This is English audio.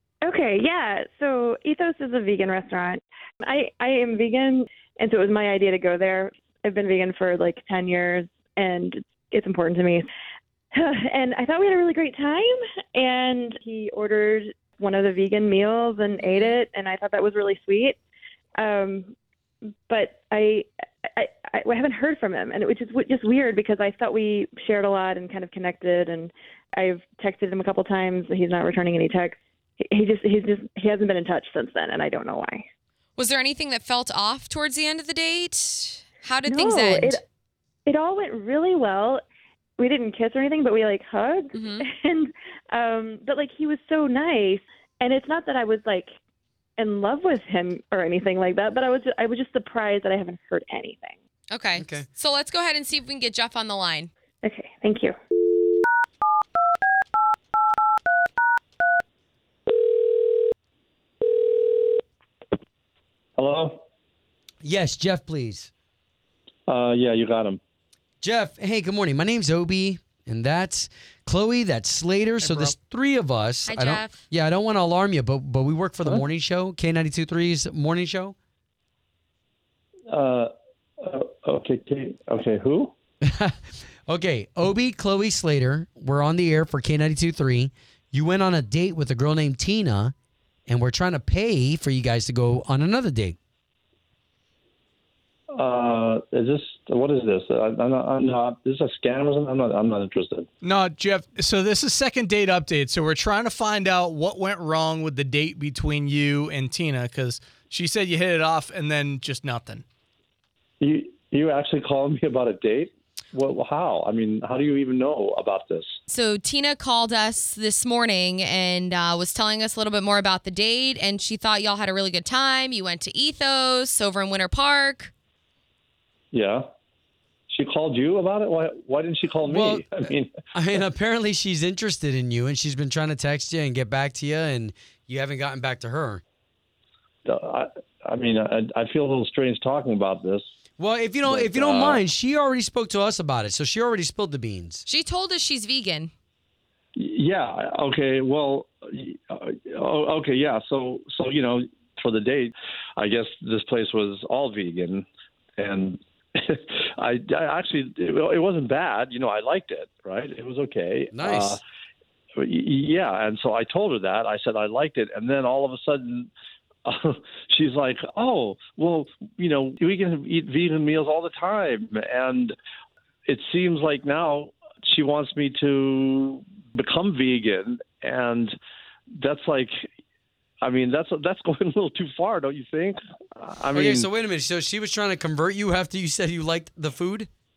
Okay, yeah. So Ethos is a vegan restaurant. I I am vegan, and so it was my idea to go there. I've been vegan for like ten years, and it's important to me. and I thought we had a really great time. And he ordered one of the vegan meals and ate it, and I thought that was really sweet. Um, but I. I, I, I haven't heard from him, and it was just just weird because I thought we shared a lot and kind of connected. And I've texted him a couple times, and he's not returning any texts he- he just he's just he hasn't been in touch since then and i don't know why Was there anything that felt off towards the end of the date? How did things end? it it all went really well we didn't kiss or anything but we like hugged Mhm. and um but like he was so nice and it's not that i was like in love with him or anything like that but i was i was just surprised that i haven't heard anything Okay. Okay. So let's go ahead and see if we can get Jeff on the line. okay thank you Hello. Yes, Jeff, please. Uh, yeah, you got him. Jeff, hey, good morning. My name's Obi, and that's Chloe, that's Slater. so there's three of us. Hi, I don't, Jeff. Yeah, I don't want to alarm you, but but we work for the morning show, K92.3's morning show. Uh, uh, okay, okay, okay. Who? Okay, Obi, Chloe, Slater, we're on the air for K92.3. You went on a date with a girl named Tina, and we're trying to pay for you guys to go on another date. Uh, is this what is this? I, I'm not. I'm not. This is a scam or something. I'm not. I'm not interested. No, Jeff. So this is second date update. So we're trying to find out what went wrong with the date between you and Tina because she said you hit it off and then just nothing. You you actually called me about a date? What? How? I mean, how do you even know about this? So Tina called us this morning and uh, was telling us a little bit more about the date, and she thought y'all had a really good time. You went to Ethos over in Winter Park. Yeah. She called you about it. Why? Why didn't she call me? Well, I mean, I mean, apparently she's interested in you, and she's been trying to text you and get back to you, and you haven't gotten back to her. I, I mean, I, I feel a little strange talking about this. Well, if you don't, But, if you don't uh, mind, she already spoke to us about it, so she already spilled the beans. She told us she's vegan. Yeah. Okay. Well. y- uh, oh, Okay. Yeah. So so you know for the date, I guess this place was all vegan, and I, I actually it, it wasn't bad. You know, I liked it. Right. It was okay. Nice. Uh, y- yeah. And so I told her that I said I liked it, and then all of a sudden. she's like, oh, well, you know, we can eat vegan meals all the time, and it seems like now she wants me to become vegan and that's like i mean that's that's going a little too far don't you think i mean okay, so wait a minute. So she was trying to convert you after you said you liked the food.